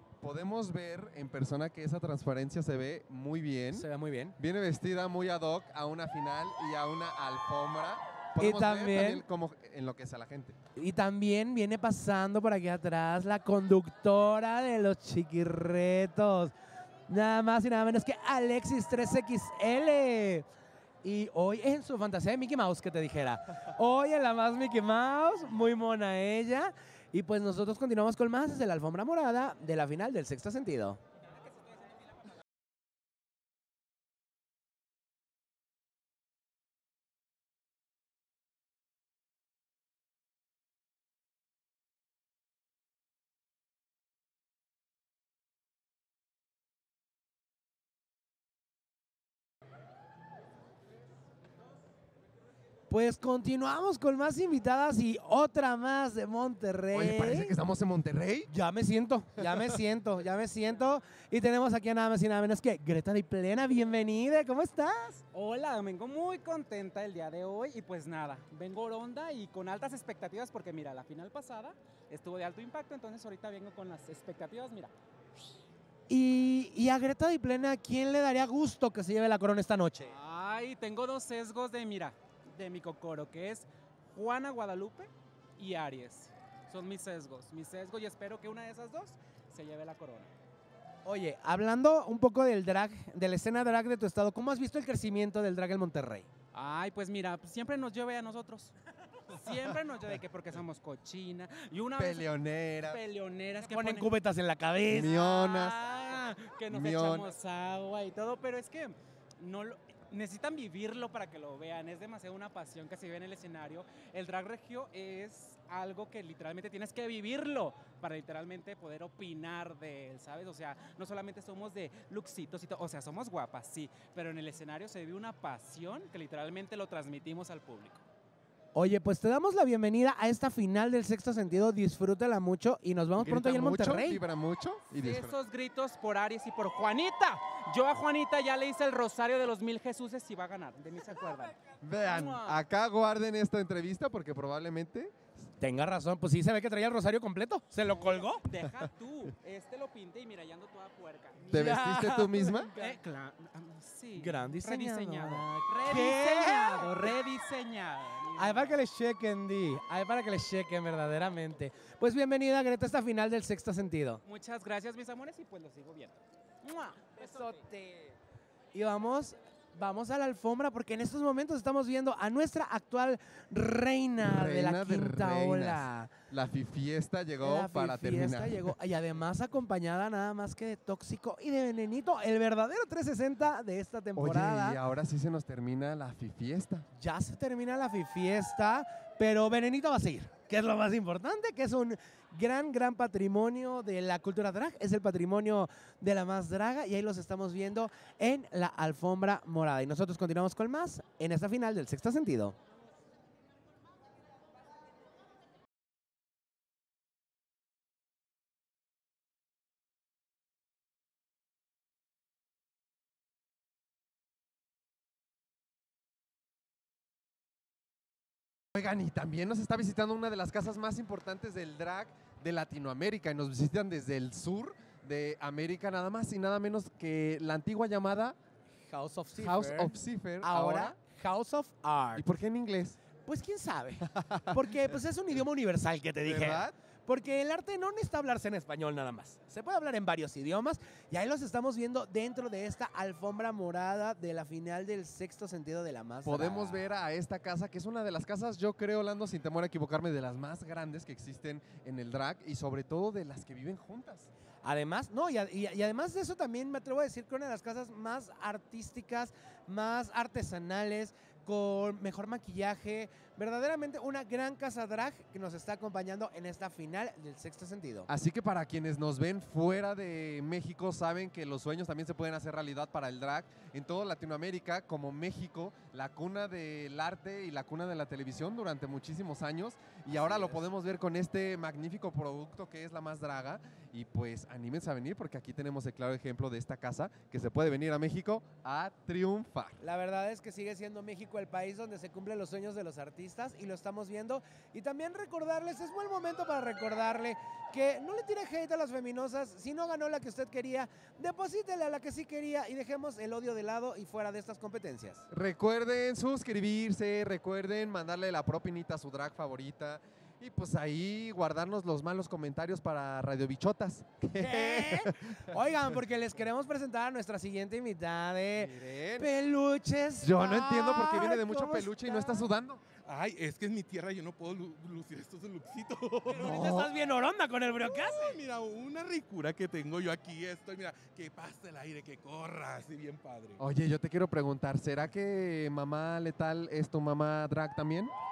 podemos ver en persona que esa transparencia se ve muy bien. Se ve muy bien. Viene vestida muy ad hoc a una final y a una alfombra. Y ver también- cómo enloquece a la gente. Y también viene pasando por aquí atrás la conductora de los chiquirretos. Nada más y nada menos que Alexis 3XL. Y hoy en su fantasía de Mickey Mouse, que te dijera. Hoy en la más Mickey Mouse, muy mona ella. Y pues nosotros continuamos con más desde la alfombra morada de la final del sexto sentido. Pues continuamos con más invitadas y otra más de Monterrey. Oye, parece que estamos en Monterrey. Ya me siento, ya me siento, ya me siento. Y tenemos aquí a nada más y nada menos que Greta Di Plena. Bienvenida, ¿cómo estás? Hola, vengo muy contenta el día de hoy y pues nada, vengo oronda y con altas expectativas porque mira, la final pasada estuvo de alto impacto, entonces ahorita vengo con las expectativas, mira. Y, y a Greta Di Plena, ¿quién le daría gusto que se lleve la corona esta noche? Ay, tengo dos sesgos de, mira, de mi cocoro, que es Juana Guadalupe y Aries. Son mis sesgos, mis sesgos y espero que una de esas dos se lleve la corona. Oye, hablando un poco del drag, de la escena drag de tu estado, ¿cómo has visto el crecimiento del drag en Monterrey? Ay, pues mira, siempre nos llueve a nosotros. Siempre nos llueve que porque somos cochina y una vez- Peleoneras. peleoneras que Ponen cubetas en la cabeza. Mionas. Ah, que nos echamos agua y todo, pero es que no lo- necesitan vivirlo para que lo vean. Es demasiado una pasión que se vive en el escenario. El drag regio es algo que literalmente tienes que vivirlo para literalmente poder opinar de él, ¿sabes? O sea, no solamente somos de luxitos y todo, o sea, somos guapas, sí, pero en el escenario se vive una pasión que literalmente lo transmitimos al público. Oye, pues te damos la bienvenida a esta final del sexto sentido. Disfrútala mucho y nos vemos pronto ahí en mucho, Monterrey. vibra mucho y Sí, esos gritos por Aries y por Juanita. Yo a Juanita ya le hice el rosario de los mil Jesuses y va a ganar. De mí se acuerdan. Vean, acá guarden esta entrevista porque probablemente Tenga razón, pues sí se ve que traía el rosario completo. ¿Se lo colgó? Deja tú. Este lo pinté y mira, ya ando toda puerca. ¿Te vestiste tú misma? Eh, claro. Sí. Gran diseñadora. Rediseñado. ¿Qué? Rediseñado. Rediseñado. Ahí para que le chequen, Di. Ahí para que le chequen verdaderamente. Pues bienvenida, Greta, a esta final del sexto sentido. Muchas gracias, mis amores, y pues lo sigo viendo. ¡Mua! Besote. Y vamos, vamos a la alfombra porque en estos momentos estamos viendo a nuestra actual reina, de la de quinta ola. La fiesta llegó La para terminar. llegó y además acompañada nada más que de Tóxico y de Venenito, el verdadero 360 de esta temporada. Oye, y ahora sí se nos termina la fiesta. ya se termina la fiesta, pero Venenito va a seguir, que es lo más importante, que es un gran, gran patrimonio de la cultura drag, es el patrimonio de la más draga y ahí los estamos viendo en la alfombra morada. Y nosotros continuamos con más en esta final del sexto sentido. Oigan, y también nos está visitando una de las casas más importantes del drag de Latinoamérica y nos visitan desde el sur de América nada más y nada menos que la antigua llamada House of House of Cipher. Ahora, House of Art. ¿Y por qué en inglés? Pues quién sabe. Porque pues es un idioma universal que te dije. ¿Verdad? Porque el arte no necesita hablarse en español nada más. Se puede hablar en varios idiomas y ahí los estamos viendo dentro de esta alfombra morada de la final del sexto sentido de la más. Podemos ver a esta casa, que es una de las casas, yo creo, Lando, sin temor a equivocarme, de las más grandes que existen en el drag y sobre todo de las que viven juntas. Además, no, y, a- y- y además de eso también me atrevo a decir que una de las casas más artísticas, más artesanales, con mejor maquillaje, verdaderamente una gran casa drag que nos está acompañando en esta final del sexto sentido. Así que para quienes nos ven fuera de México, saben que los sueños también se pueden hacer realidad para el drag en toda Latinoamérica, como México, la cuna del arte y la cuna de la televisión durante muchísimos años. Y ahora lo podemos ver con este magnífico producto que es la más draga. Y pues anímense a venir porque aquí tenemos el claro ejemplo de esta casa que se puede venir a México a triunfar. La verdad es que sigue siendo México el país donde se cumplen los sueños de los artistas y lo estamos viendo. Y también recordarles, es buen momento para recordarle que no le tire hate a las feminosas. Si no ganó la que usted quería, deposítele a la que sí quería y dejemos el odio de lado y fuera de estas competencias. Recuerden suscribirse, recuerden mandarle la propinita a su drag favorita. Y pues ahí guardarnos los malos comentarios para Radio Bichotas. ¿Qué? Oigan, porque les queremos presentar a nuestra siguiente invitada de Peluches. Yo no entiendo por qué viene de mucho ¿Cómo peluche y no está sudando. Ay, es que es mi tierra, yo no puedo lu- lucir estos luxitos. ahorita estás bien oronda con el brocase. Mira, una ricura que tengo yo aquí, estoy, mira, que pase el aire, que corra, así bien padre. Oye, yo te quiero preguntar, ¿será que mamá letal es tu mamá drag también?